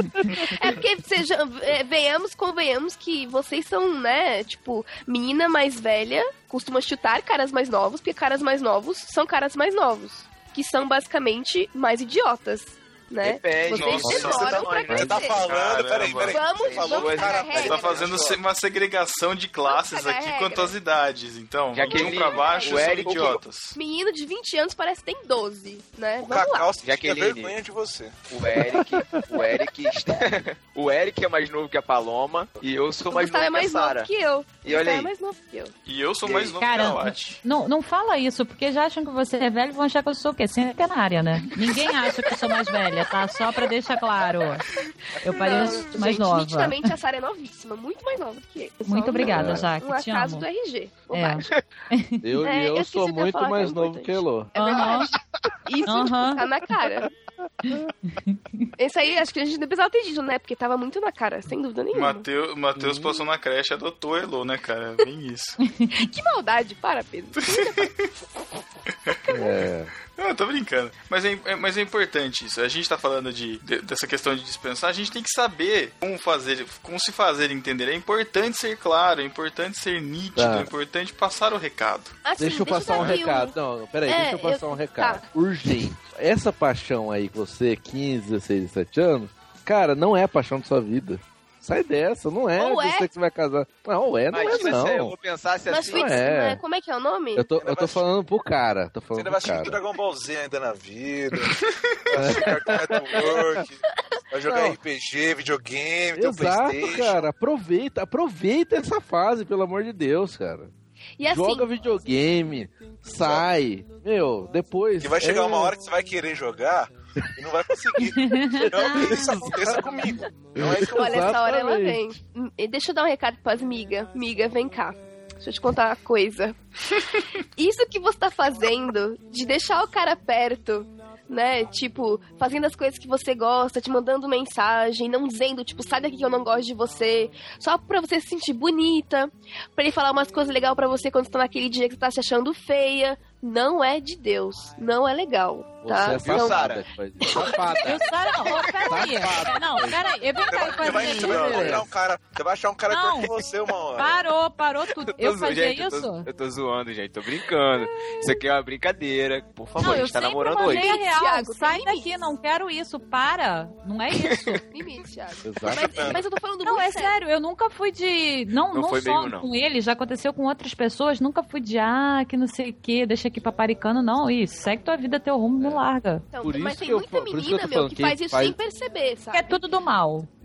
É porque seja, é, venhamos, convenhamos que vocês são, né, tipo, menina mais velha costuma chutar caras mais novos, porque caras mais novos são caras mais novos. Que são basicamente mais idiotas. Né? Depende. Vocês Nossa, demoram você tá, pra você tá falando, peraí, peraí. Vamos- Você falou vamos cara, Você tá regra. fazendo uma segregação de classes aqui regra. quanto às idades. Então, Já que um pra baixo o são Eric- idiotas. Menino de 20 anos parece que tem 12, né? O Vamos lá. Cacau tinha Jaqueline. vergonha de você. O Eric, o Eric, o Eric é mais novo que a Paloma e eu sou O mais novo é que a mais novo Sara. que eu. E olha Gustavo aí. é mais novo que eu. E eu sou E mais novo Cara, que a Lati. Não, não fala isso, porque já acham que você é velho e vão achar que eu sou o quê? Centenária, né? Ninguém acha que eu sou mais velha, tá? Só pra deixar claro. Eu pareço Não, mais gente, nova. Nitidamente a Sara é novíssima, muito mais nova do que eu. Muito obrigada, um- Jaque, Um acaso amo. do RG. É. Eu, É, eu eu sou muito é mais novo importante. que Elô. É verdade. Isso Aham. tá na cara. Esse aí, acho que a gente não precisava ter dito, né? Porque tava muito na cara, sem dúvida nenhuma. Mateus, Mateus passou na creche e adotou Elo, né, cara? É Bem isso. Que maldade, para, Pedro. É. Não, eu tô brincando. Mas é, é- mas é importante isso. A gente tá falando de, de- dessa questão de dispensar, a gente tem que saber como fazer, como se fazer entender. É importante ser claro, é importante ser nítido, Tá. é importante passar o recado. Assim, Deixa eu passar um recado. Não, peraí, É, deixa eu passar eu- um recado. tá. Urgente. Essa paixão aí que você, 15, 16, 17 anos, cara, não é a paixão de sua vida. Sai dessa, não é Ou você é. que você vai casar. Não, ou é, não é Imagina se eu não. vou pensar se Mas assim. É. né? Como é que é o nome? Eu tô, Ainda eu tô vai falando pro cara. Tô Você falando ainda pro vai assistir. Dragon Ball Z ainda na vida. vai assistir Cartoon Network. Vai jogar Não. RPG, videogame, tem um Exato, Playstation. cara. Aproveita, aproveita essa fase, pelo amor de Deus, cara. E assim, Joga videogame, sai. Meu, depois. E vai chegar é- uma hora que você vai querer jogar e não vai conseguir. Não que isso aconteça comigo. Não é que olha, essa hora ela vem. E Deixa eu dar um recado pras migas. Miga, vem cá. Deixa eu te contar uma coisa. Isso que você tá fazendo, de deixar o cara perto, né? Tipo, fazendo as coisas que você gosta, te mandando mensagem, não dizendo, tipo, sai daqui que eu não gosto de você. Só pra você se sentir bonita, pra ele falar umas coisas legais pra você quando você tá naquele dia que você tá se achando feia. Não é de Deus. Não é legal, tá? Você é safada. isso. Safada. Eu, Sara, oh, peraí. Não, peraí. Eu vem cá e vai, fazia você isso. um cara, você vai achar um cara Não. que você uma hora. Parou, parou tudo. Eu tô zo- fazia gente, eu tô- isso? Eu tô, zoando, gente. Tô brincando. Isso aqui é uma brincadeira. Por favor, Não, a eu gente tá sempre namorando hoje. real. Thiago, Sai tem daqui, não quero isso. Para. Não é isso. Limite, Thiago. Mas, mas eu tô falando Não, muito é sério, eu nunca fui de. Não, Não não, foi só mesmo, não. com ele, já aconteceu com outras pessoas. Nunca fui de, ah, que não sei o que, deixa aqui paparicando. Não, isso, segue tua vida, teu rumo, me larga. Então, Por mas isso tem que eu muita fa- por isso que eu menina, tô meu, falando, que quem faz isso faz- sem perceber, Que sabe? é tudo do mal.